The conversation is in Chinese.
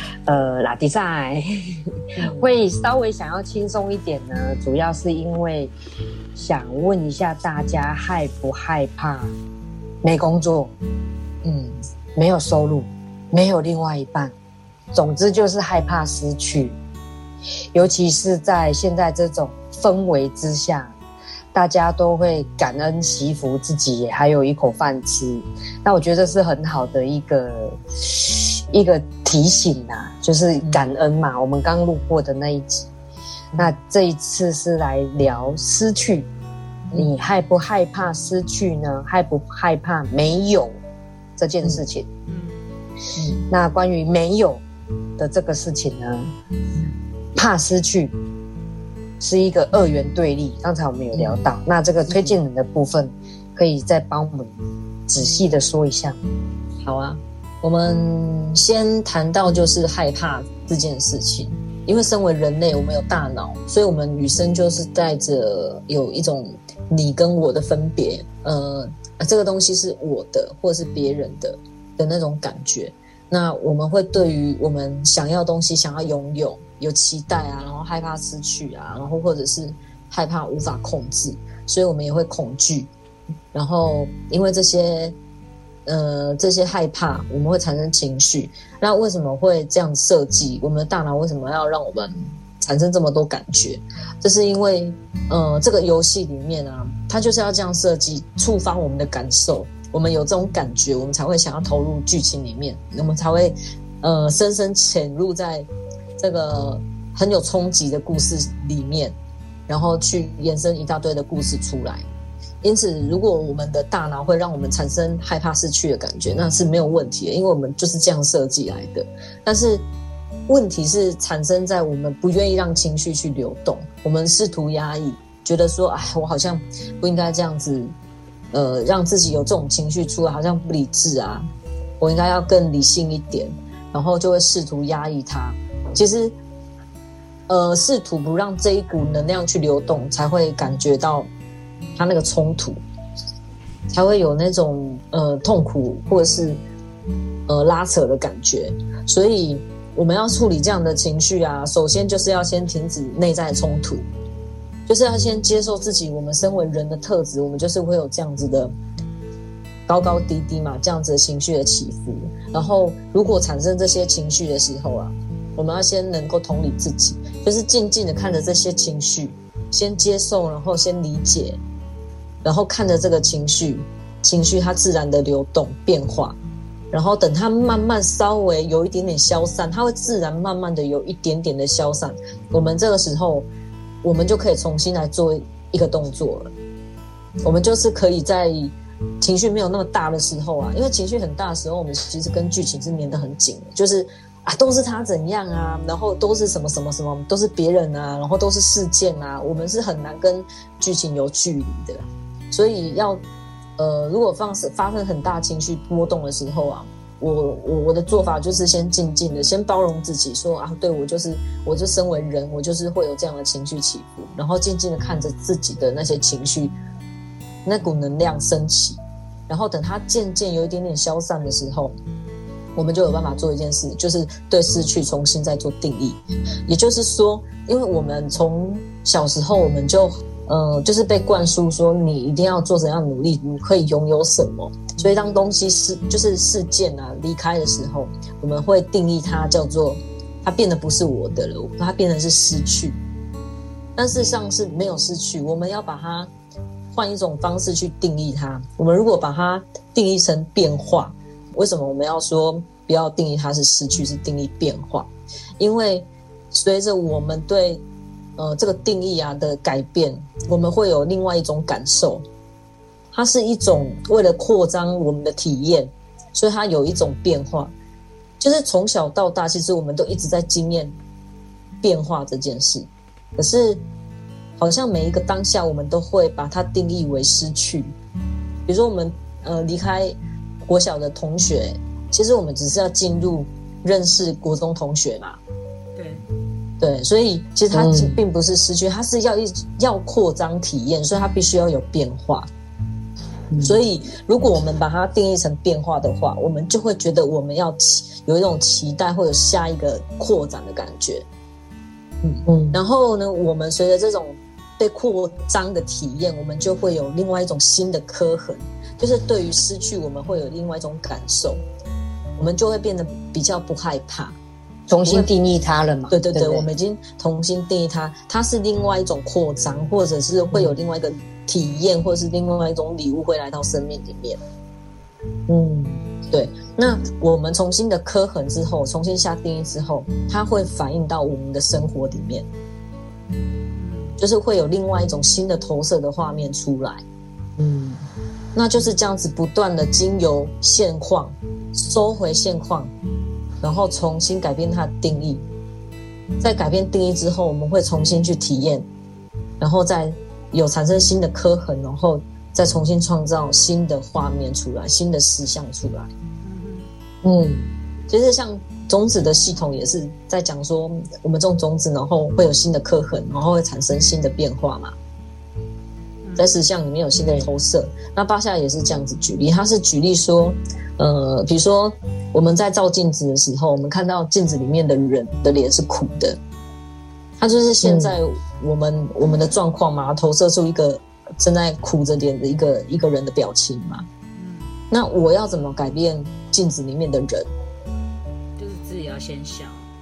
呃拉迪赛，会稍微想要轻松一点呢，主要是因为想问一下大家害不害怕没工作，嗯，没有收入，没有另外一半，总之就是害怕失去，尤其是在现在这种。氛围之下，大家都会感恩祈福，自己也还有一口饭吃。那我觉得是很好的一个一个提醒啊，就是感恩嘛。我们刚录过的那一集，那这一次是来聊失去，你害不害怕失去呢？害不害怕没有这件事情？嗯嗯。那关于没有的这个事情呢，怕失去。是一个二元对立，刚才我们有聊到，那这个推荐人的部分，可以再帮我们仔细的说一下。好啊，我们先谈到就是害怕这件事情，因为身为人类，我们有大脑，所以我们女生就是带着有一种你跟我的分别，呃，这个东西是我的或者是别人的的那种感觉。那我们会对于我们想要东西想要拥有。有期待啊，然后害怕失去啊，然后或者是害怕无法控制，所以我们也会恐惧。然后因为这些，呃，这些害怕，我们会产生情绪。那为什么会这样设计？我们的大脑为什么要让我们产生这么多感觉？这是因为，呃，这个游戏里面啊，它就是要这样设计，触发我们的感受。我们有这种感觉，我们才会想要投入剧情里面，我们才会，呃，深深潜入在。这个很有冲击的故事里面，然后去延伸一大堆的故事出来。因此，如果我们的大脑会让我们产生害怕失去的感觉，那是没有问题的，因为我们就是这样设计来的。但是，问题是产生在我们不愿意让情绪去流动，我们试图压抑，觉得说：“哎，我好像不应该这样子，呃，让自己有这种情绪出来，好像不理智啊，我应该要更理性一点。”然后就会试图压抑它。其实，呃，试图不让这一股能量去流动，才会感觉到它那个冲突，才会有那种呃痛苦或者是呃拉扯的感觉。所以，我们要处理这样的情绪啊，首先就是要先停止内在冲突，就是要先接受自己。我们身为人的特质，我们就是会有这样子的高高低低嘛，这样子的情绪的起伏。然后，如果产生这些情绪的时候啊。我们要先能够同理自己，就是静静的看着这些情绪，先接受，然后先理解，然后看着这个情绪，情绪它自然的流动变化，然后等它慢慢稍微有一点点消散，它会自然慢慢的有一点点的消散。我们这个时候，我们就可以重新来做一个动作了。我们就是可以在情绪没有那么大的时候啊，因为情绪很大的时候，我们其实跟剧情是粘得很紧的，就是。啊，都是他怎样啊，然后都是什么什么什么，都是别人啊，然后都是事件啊，我们是很难跟剧情有距离的，所以要，呃，如果发生发生很大情绪波动的时候啊，我我我的做法就是先静静的，先包容自己，说啊，对我就是我就身为人，我就是会有这样的情绪起伏，然后静静的看着自己的那些情绪，那股能量升起，然后等它渐渐有一点点消散的时候。我们就有办法做一件事，就是对失去重新再做定义。也就是说，因为我们从小时候我们就，呃，就是被灌输说你一定要做怎样努力，你可以拥有什么。所以当东西是就是事件啊离开的时候，我们会定义它叫做它变得不是我的了，它变成是失去。但事实上是没有失去，我们要把它换一种方式去定义它。我们如果把它定义成变化。为什么我们要说不要定义它是失去，是定义变化？因为随着我们对呃这个定义啊的改变，我们会有另外一种感受。它是一种为了扩张我们的体验，所以它有一种变化。就是从小到大，其实我们都一直在经验变化这件事。可是好像每一个当下，我们都会把它定义为失去。比如说我们呃离开。国小的同学，其实我们只是要进入认识国中同学嘛。对，对，所以其实它嗯并不是失去，它是要一要扩张体验，所以它必须要有变化。所以，如果我们把它定义成变化的话，我们就会觉得我们要期有一种期待，会有下一个扩展的感觉。嗯然后呢，我们随着这种被扩张的体验，我们就会有另外一种新的刻痕，就是对于失去，我们会有另外一种感受，我们就会变得比较不害怕。重新定义它了嘛？对对对，不我们已经重新定义它，它是另外一种扩张，或者是会有另外一个体验，或者是另外一种礼物会来到生命里面。嗯对，那我们重新的刻痕之后，重新下定义之后，它会反映到我们的生活里面，就是会有另外一种新的投射的画面出来。嗯那就是这样子不断的经由现况收回现况，然后重新改变它的定义。在改变定义之后，我们会重新去体验，然后再有产生新的刻痕，然后再重新创造新的画面出来，新的实像出来。嗯其实像种子的系统也是在讲说，我们种种子，然后会有新的刻痕，然后会产生新的变化嘛。在石像里面有新的投射，那巴夏也是这样子举例，他是举例说，呃，比如说我们在照镜子的时候，我们看到镜子里面的人的脸是苦的，他就是现在我们、我们的状况嘛，投射出一个正在苦着脸的一个一个人的表情嘛。那我要怎么改变镜子里面的人？就是自己要先笑，